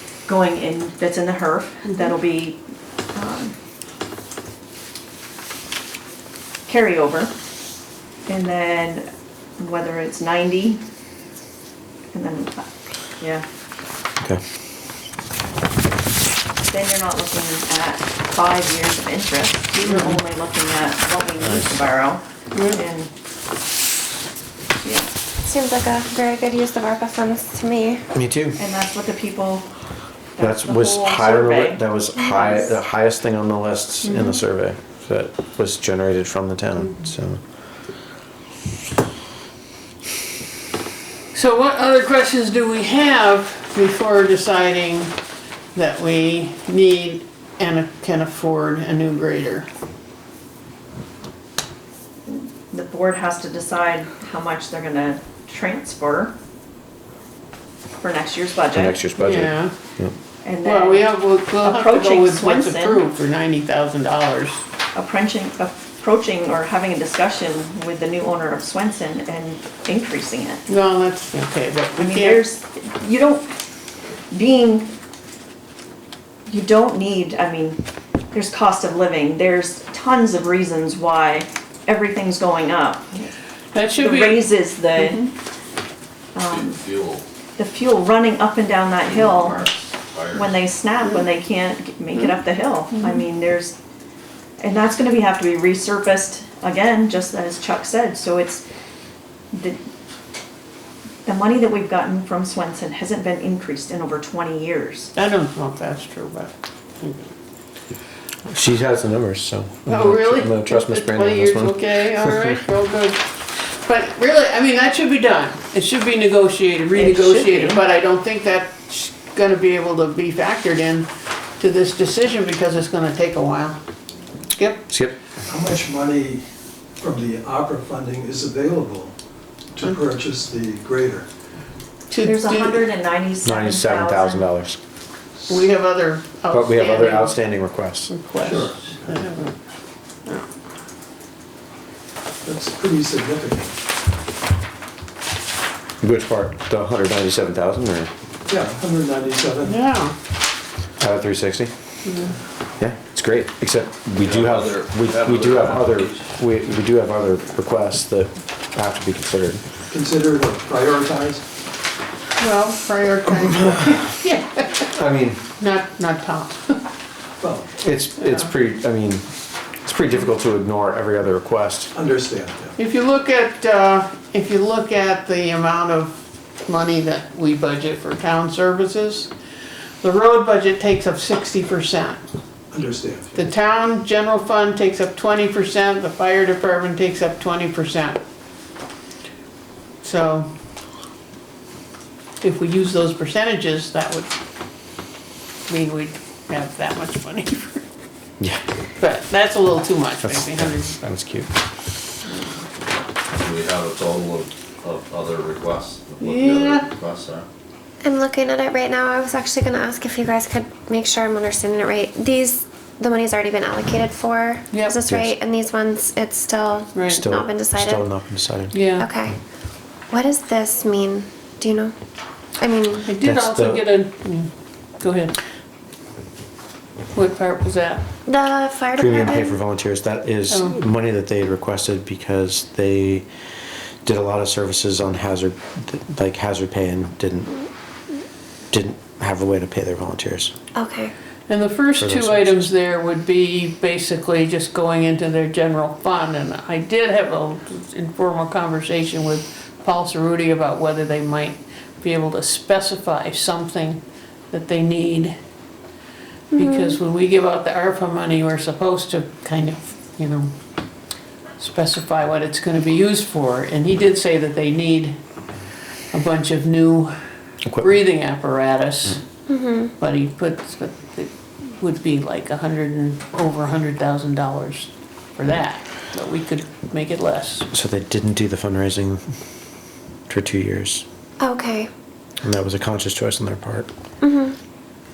going in, that's in the HERF, that'll be, um, carryover. And then whether it's ninety, and then, yeah, Okay. then you're not looking at five years of interest. Mm-hmm. You're only looking at what we need to borrow and, yeah. Seems like a very good use of ARPA funds to me. Me too. And that's what the people. That the was whole higher. survey. That was high. The highest thing on the list in the survey that was generated from the town. So So what other questions do we have before deciding that we need and can afford a new grader? The board has to decide how much they're gonna transfer for next year's for next budget. year's budget. Yeah, And well, we then have, we'll we'll have to Approaching go with what's Swenson. approved for ninety thousand dollars. approaching, approaching or having a discussion with the new owner of Swenson and increasing it. No, that's, okay, but I we mean, can't, there's, you don't, being, you don't need, I mean, there's cost of living, there's tons of reasons why everything's going up. that The should be, raises, the, Um, Didn't feel the fuel running up and down that hill, fire. when they snap, when they can't g- make it up the hill. I mean, there's, and that's gonna be, have to be resurfaced again, just as Chuck said, so it's, the, the money that we've gotten from Swenson hasn't been increased in over twenty years. I don't know if that's true, but. She has the numbers, so. I'm Oh, gonna- really? I'm gonna trust Miss After Brandon on 20 this years, one. Okay, all right, well, good. But really, I mean, that should be done. It should be negotiated, It should renegotiated, be. but I don't think that's gonna be able to be factored in to this decision because it's gonna take a while. Yep, Skip. How much money from the opera funding is available to purchase the grader? to There's a do, hundred and ninety-seven Ninety-seven thousand. thousand dollars. we have other But we have other outstanding outstanding requests. Sure. requests. I haven't- That's pretty significant. Which part? The hundred ninety-seven thousand or Yeah, 197. Yeah, out of three sixty? Yeah, it's great, except we do have have, other- we, we do have have other other, we, we do have other requests that have to be considered. Consider it prioritized. well, prioritize, yeah, I mean, not, not top. Well, it's, it's pretty, I mean, it's pretty difficult to ignore every other request. understand, yeah. If you look at, uh, if you look at the amount of money that we budget for town services, the road budget takes up sixty percent. understand. The town general fund takes up twenty percent, the fire department takes up twenty percent. So if we use those percentages, that would mean we'd have that much money. Yeah, But that's a little too much, that's, maybe hundred. that's that's cute. We have a total of, of other requests. of what the Yeah. other Requests are. I'm looking at it right now. I was actually gonna ask if you guys could make sure I'm understanding it right. These, the money's already been allocated for, Yep. is this Yes. right? And these ones, it's still Right. Still, not been decided? Still not been decided. Yeah. Okay. What does this mean? Do you know? I mean, I did That's also the- get a, mm, go ahead. What part was that? the fire Premium pay for department? volunteers, that is Oh. money that they had requested because they did a lot of services on hazard, like hazard pay and didn't, didn't have a way to pay their volunteers. Okay, And the For first those two ones. items there would be basically just going into their general fund. And I did have a informal conversation with Paul Cerruti about whether they might be able to specify something that they need. Because when we give out the ARPA money, we're supposed to kind of, you know, specify what it's gonna be used for. And he did say that they need a bunch of new Equipment. breathing apparatus. But he puts, but it would be like a hundred and, over a hundred thousand dollars for that, but we could make it less. So they didn't do the fundraising for two years, okay. and that was a conscious choice on their part.